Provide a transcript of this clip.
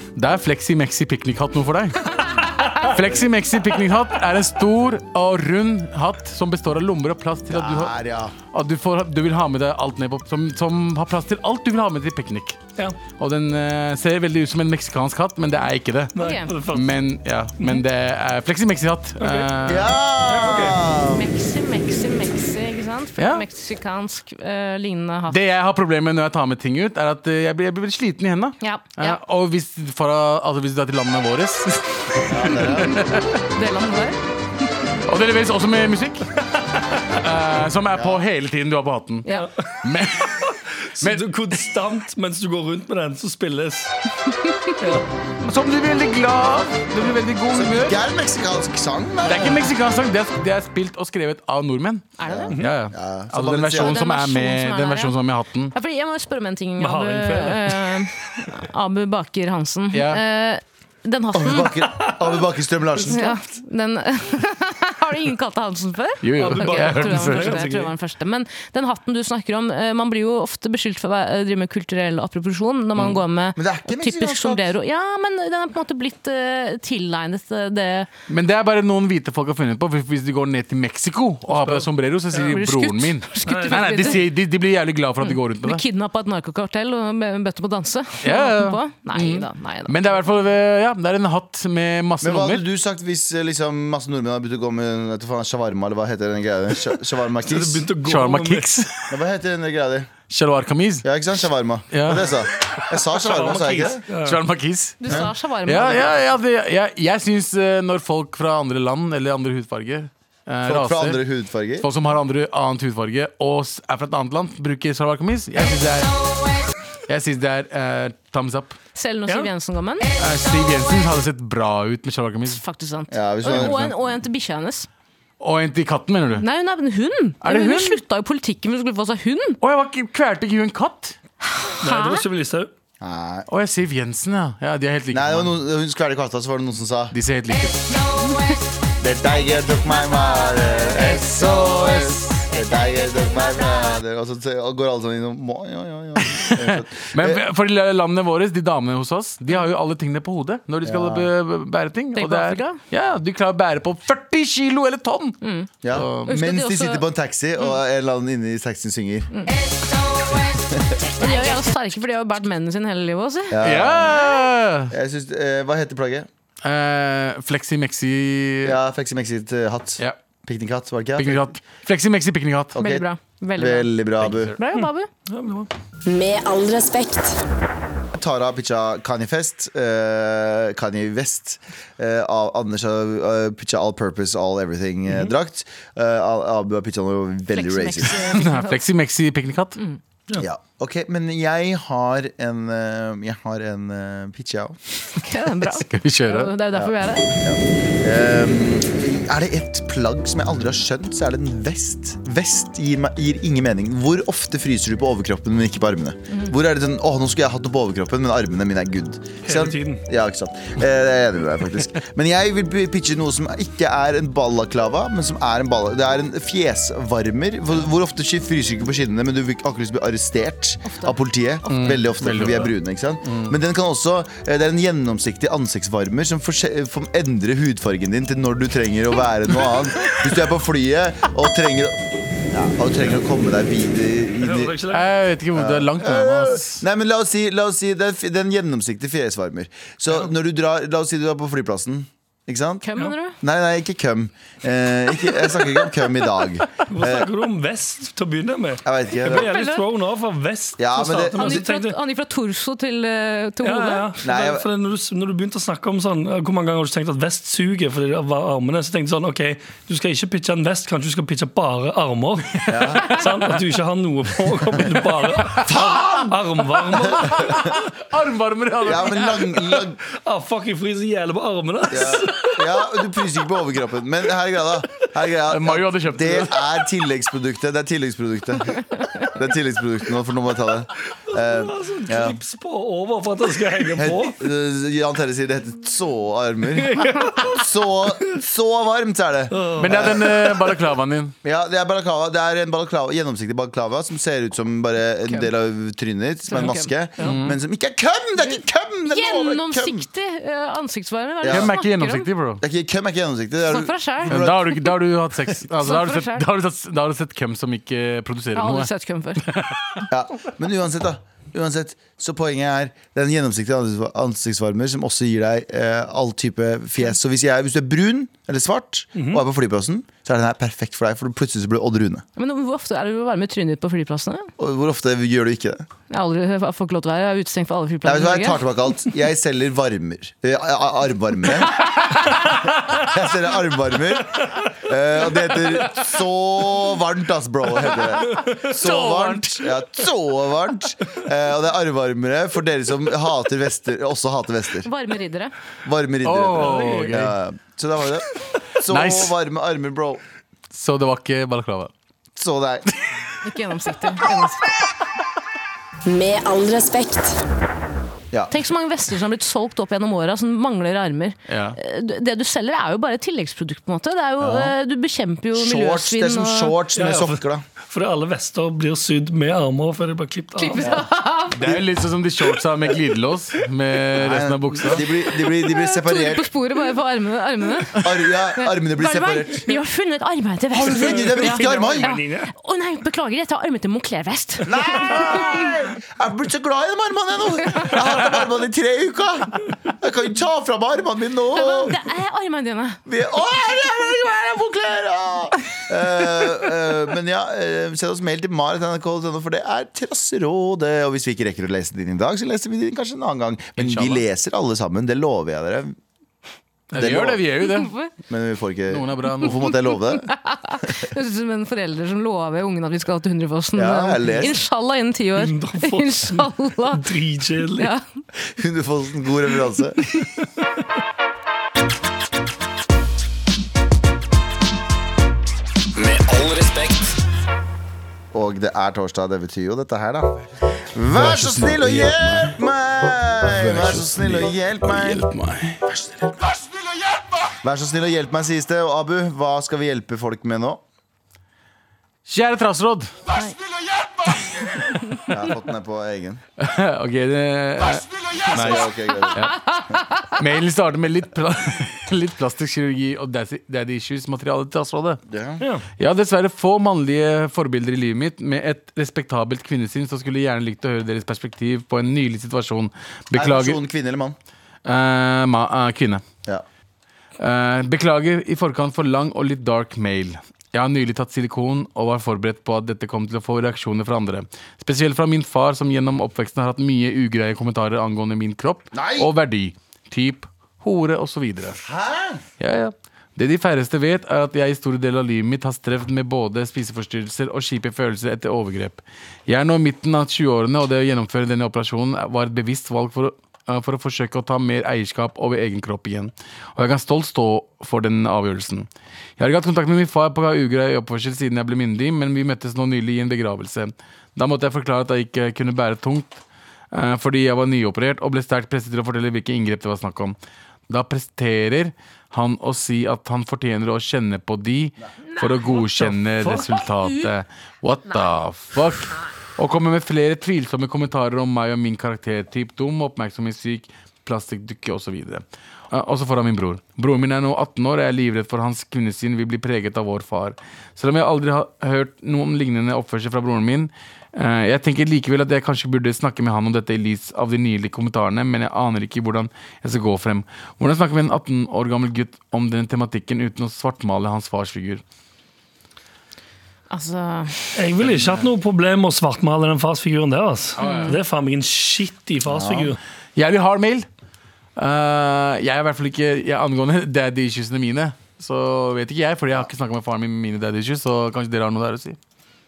Det er Flexi Mexi piknikhatt noe for deg. Flexi Mexi piknikhatt er en stor og rund hatt som består av lommer og plass til at du, har, Der, ja. at du, får, du vil ha med deg alt ned på som, som har plass til alt du vil ha med til piknik. Ja. Og den eh, ser veldig ut som en meksikansk hatt, men det er ikke det. Nei, Ok. det er fast. Men, ja, men det er Flexi Mexi-hatt. Eh, Ja! Mexi, Mexi, Mexi, ikke sant? For Ja. Meksikansk eh, lignende hatt. Det jeg har problemer med når jeg tar med ting ut, er at eh, jeg blir, jeg blir sliten i hendene. Ja, Eh, ja. og hvis, for, å- altså, hvis du er til landene våre Det landet der. Og det leveres også med musikk. eh, som er på hele tiden du har på hatten. Ja. Men, Så du konstant mens du går rundt med den, så spilles som du blir veldig glad av. Du blir veldig god humør. Det er en meksikansk sang. Det er ikke en meksikansk sang. Det er, det er spilt og skrevet av nordmenn. Er det det? Ja, ja. Ja, så Altså den Balenciaga- versjonen som er med der, Den versjonen som er med i hatten. Ja, fordi jeg må jo spørre om en ting, Med Abu, halen eh, Abu Baker Hansen. Ja. Eh, den hatten Abu Baker Strøm Larsen. ja, den, Har du ingen kalte Hansen før? Jo, jo. Ok, bare jeg hørt tror jeg var den den før, første. Jeg tror jeg sikkert. var den første. Men den hatten du snakker om, eh, man blir jo ofte beskyldt for å være- drive med kulturell appropriasjon når man går med Men det er ikke en typisk meksikansk hatt. sombrero. Ja, men den er på en måte blitt eh, tilegnet eh, det Men det er bare noen hvite folk har funnet på. for Hvis de går ned til Mexico og har på seg sombrero, så sier de Blir du 'broren skutt? min'. Skutt i Nei, nei, de, fjeset? sier, de, de blir jævlig glad for at de går rundt med Blir det. kidnappa av et narkokartell og be- bedt om å danse? Ja, ja, ja. På? Nei da. Nei da. Men det er i hvert fall eh, ja, det er en hatt med masse Men hva lommer. hadde du sagt hvis eh, liksom, masse nordmenn hadde begynt å gå med vet du faen, shawarma, eller hva heter den greia der? Sha- Shawarma Det kiss? begynte å gå Sharma med- kicks. Ja, hva heter den greia der? Shalwar kameez. Ja, ikke sant? Shawarma. Ja. Ja. Det jeg sa jeg. sa shawarma, sa jeg ikke det? Sharma kiss. Du sa shawarma. Ja, ja, ja, det, jeg, jeg syns eh, når folk fra andre land eller andre hudfarger eh, Folk fra raser, andre hudfarger? Folk som har andre, annet hudfarge og s- er fra et annet land, bruker shalwar kameez. Jeg syns det er, jeg synes det er eh, thumbs up. Selv når Ja. Siv Jensen går med den? Eh, Stig Jensen hadde sett bra ut med shalwar kameez. Faktisk sant. Ja, hvis og, du har- og, en, og en til bikkja hennes. Og en til katten, mener du? Nei, hun er en hund! Er det hund? Hun slutta i politikken for hun skulle få seg hund! Å, jeg var ikke- kvelte ikke hun en katt? Nei, det var Sylvi Listhaug. Nei. Å, jeg Siv Jensen, ja. ja. De er helt like. Nei, det var noen, hun skvelte katta, så var det noen som sa De ser helt like ut. Det er deg jeg tok meg med eh, SOS Det er deg jeg tok meg med Og så t- og går alle sånn innom «Må, Ja, ja, ja Eh, Men for landene våre, de damene hos oss, de har jo alle tingene på hodet når de skal Ja. bæ- bære ting. Tenk Og det på er, Afrika. ja, de klarer å bære på 40 kilo eller tonn! ja. Husk at de Mens de også- sitter på en taxi Og en eller annen inne i taxien synger Men de er jo sterke, for de har jo båret mennene sine hele livet også. Ja! Jeg synes, eh, Hva heter plagget? Eh, Flexi Mexi ja. Ja, Flexi Mexit eh, hatt Piknikhatt, var det ikke? Piknikhatt. Flexi Mexi piknikhatt. Ok. Veldig bra. Veldig bra. Veldig bra, Abu Bra jobba, Abu. Med all respekt. Tara pitcha Kanye Fest, eh, Kanye West. eh, Al- Anders har eh, pitcha All Purpose, All eh, Everything-drakt. Abu har pitcha noe veldig Flexi- racist. Nei, Flexi Mexi piknikhatt. Mm. Ja. Ok, men jeg har en, eh, jeg har en eh, pitch, jeg òg. Ok, det er bra. Skal vi kjøre? Det er jo derfor vi er her. Ehm, Er det et plagg som jeg aldri har skjønt, så er det en vest. Vest gir, meg, gir ingen mening. Hvor ofte fryser du på overkroppen, men ikke på armene? Hvor er det sånn, åh, nå skulle jeg hatt noe på overkroppen, men armene mine er good. Hele Sånn- tiden. Ja, ikke sant. Eh, det er jeg enig med deg, faktisk. Men jeg vil p- pitche noe som ikke er en ballaklava, men som er en balla... Det er en fjesvarmer. Hvor, hvor ofte sk- fryser du ikke på skinnene, men du vil ikke akkurat bli arrestert av politiet. Mm. Veldig ofte, Mm. for vi er brune, ikke sant. Men den kan også eh, Det er en gjennomsiktig ansiktsvarmer som forse- som endrer hudfargen din til når du trenger å være noe annet. Hvis du er på flyet og trenger ja, og trenger å komme deg videre Jeg inn i hører ikke det. Jeg vet ikke hvor det er langt unna. ass. Nei, men la oss si, la oss si det, er, f- det er en gjennomsiktig fjesvarmer. Så når du drar, la oss si du er på flyplassen. Ikke sant? Hvem mener du? Nei, nei, ikke køm. Eh, ikke, jeg snakker ikke om køm i dag. Hvorfor snakker du om vest til å begynne med? Jeg vet Jeg ble ikke. jævlig Eller- thrown off av vest. Ja, til å men det- starte med, Han så gikk fra, tenkte jeg- han gikk fra torso til, eh, til Ja, hodet. ja, ja. Nei, Det er jeg- fordi når, du, når du begynte å snakke om sånn ja, Hvor mange ganger har du tenkt at vest suger fordi det var armene? Så tenkte jeg sånn, ok, du skal ikke pitche en vest, kanskje du skal pitche bare armer? Sånn, at du ikke har noe på kroppen, du bare Faen! armvarmer. Armvarmere! hadde- Eh, Ja, men lang, lang Ah, fuck, jeg fryser i hjel på armene. ja. ja, du fryser ikke på overkroppen. Men her er greia, da. Her er greia. Mario hadde kjøpt det det. er tilleggsproduktet. Det er tilleggsproduktet Det er tilleggsproduktet nå, for nå må jeg ta det. Eh, Ja. Sånn Ja. klips på over for at det skal henge på. Het, eh, Jan Terje sier det heter så armer. Så, så varmt er det. Men det er den eh, balaklavaen din. Ja, det er balaklava. Det er en balaklava, gjennomsiktig balaklava som ser ut som bare en del av trynet ditt, som er en maske. Men som ikke er køm! Det er ikke køm! Det er ikke over- køm! Gjennomsiktig eh, ansiktsvarme. Hva er det Ja. Hvem du er ikke snakker om? gjennomsiktig, bro? Det er ikke, køm er ikke gjennomsiktig. Det er, Snakk for deg selv. Men Da har du, ikke- da har du hatt sex. Altså, da, har du Snakk for deg sett, selv. da, har du sett, da har du sett hvem som ikke produserer Jeg har noe. aldri sett køm før. ja. Men uansett, da. Uansett, så poenget er Det er en gjennomsiktig ansikts- ansiktsvarmer som også gir deg eh, all type fjes. Så hvis, jeg, hvis du er brun eller svart og er på flyplassen, så er den her perfekt for deg, for plutselig så blir du Odd Rune. Men hvor ofte er det du varme i trynet ditt på flyplassene? Og hvor ofte gjør du ikke det? Jeg har aldri jeg får ikke lov til å være jeg er utestengt fra alle Nei, vet flyplasser. du hva, i Jeg tar Norge. tilbake alt. Jeg selger varmer. Eh, a- a- armvarmere. Jeg selger armvarmer. Eh, og det heter 'Så varmt', ass, bro. Heter det. Så varmt. Ja, så varmt. Eh, og det er armvarmere for dere som hater vester, også hater vester. Varme riddere. Varme riddere. Åh, gøy. ja, ja. Så da var det. Så Nice. varme armer, bro. Så det var ikke balaklava. Så deg. Ikke gjennomsiktig. gjennomsiktig. Med all respekt. Ja. Tenk så mange vester som har blitt solgt opp gjennom åra, som mangler armer. Ja. Eh, Det du selger, er jo bare et tilleggsprodukt. på en måte det er jo, eh, Du bekjemper jo Shorts, miljøsvinn. det er som shorts med Ja, ja, for- sokker, da. Fordi alle vester blir sydd med armer før de bare klippet av. Det er jo litt sånn som de shortsa med glidelås med resten av buksa. De blir, de blir, de blir Tore på separert. sporet bare på armene. armene. Ar ja, armene blir Bergveien, separert. vi har funnet armene til Har du vesten! funnet det riktige Ja. armene? Ja. Å nei, beklager, jeg tar armene til Moncler-vest. Nei! Jeg er blitt så glad i de armene jeg nå. Jeg har hatt de armene i tre uker. Jeg kan ikke ta fra meg armene mine nå. Det er armene dine. Vi, å, jeg er veldig glad i forklær! Eh, eh, men ja, eh, send oss mail til marit.nrk.no, for det er Trasserådet. Og hvis vi ikke rekker å lese den i dag, så leser vi den kanskje en annen gang. Men vi Inshallah. leser alle sammen, det lover jeg dere. Vi gjør det, vi gjør jo det. Men vi får ikke Noen er bra, noen- Hvorfor måtte jeg love det? Det høres ut som en forelder som lover ungen at vi skal til Hundrefossen. Ja, jeg leser. Inshallah innen ti år. Hundrefossen. Inshallah. Dritkjedelig. Ja. Hundefossen, god referanse. Med all respekt. Og det er torsdag, det betyr jo dette her, da. Vær så snill og hjelp meg! Vær så snill og hjelp meg! Vær så snill og hjelp meg, sies det. Og Abu, hva skal vi hjelpe folk med nå? Kjære trassråd. Jeg har fått den her på egen. Ok, det, Nei, ok, greit. Mailen starter med litt, pla litt plastisk kirurgi og daddy daddy issues-materiale til Trassrådet. Ja. Jeg har dessverre få mannlige forbilder i livet mitt med et respektabelt kvinnesyn, så skulle jeg gjerne likt å høre deres perspektiv på en nylig situasjon. Er Beklager personen kvinne eller mann? Eh, ma eh, Kvinne. Ja. Eh, beklager i forkant for lang og litt dark mail. Jeg har nylig tatt silikon og var forberedt på at dette kom til å få reaksjoner fra andre. Spesielt fra min far, som gjennom oppveksten har hatt mye ugreie kommentarer angående min kropp Nei! og verdi. Typ hore osv. Ja, ja. Det de færreste vet, er at jeg i store deler av livet mitt har strevd med både spiseforstyrrelser og kjipe følelser etter overgrep. Jeg er nå i midten av 20-årene, og det å gjennomføre denne operasjonen var et bevisst valg for å eh, for å forsøke å ta mer eierskap over egen kropp igjen. Og jeg kan stolt stå for den avgjørelsen. Jeg har ikke hatt kontakt med min far på ugrei oppførsel siden jeg ble myndig, men vi møttes nå nylig i en begravelse. Da måtte jeg forklare at jeg ikke kunne bære tungt, eh, fordi jeg var nyoperert og ble sterkt presset til å fortelle hvilke inngrep det var snakk om. Da presterer han å si at han fortjener å kjenne på de for å godkjenne resultatet. What the fuck? Og kommer med flere tvilsomme kommentarer om meg og min karaktertyp. Dum, oppmerksomhetssyk, plastikkdukke osv. Også foran min bror. Broren min er nå 18 år, og jeg er livredd for hans kvinnesyn vil bli preget av vår far. Selv om jeg aldri har hørt noen lignende oppførsel fra broren min, eh, jeg tenker likevel at jeg kanskje burde snakke med han om dette i lys av de nylige kommentarene, men jeg aner ikke hvordan jeg skal gå frem. Hvordan snakke med en 18 år gammel gutt om den tematikken uten å svartmale hans farsfigur? Altså, Jeg ville ikke hatt noe problem med å svartmale den farsfiguren der. Altså. Det er faen meg en shitty farsfigur. Jævlig hard mail. Eh, jeg er i hvert fall ikke jeg, Angående daddy issuesene mine, så vet ikke jeg, Fordi jeg har ikke snakka med faren min om mine daddy issues, så kanskje dere har noe der å si.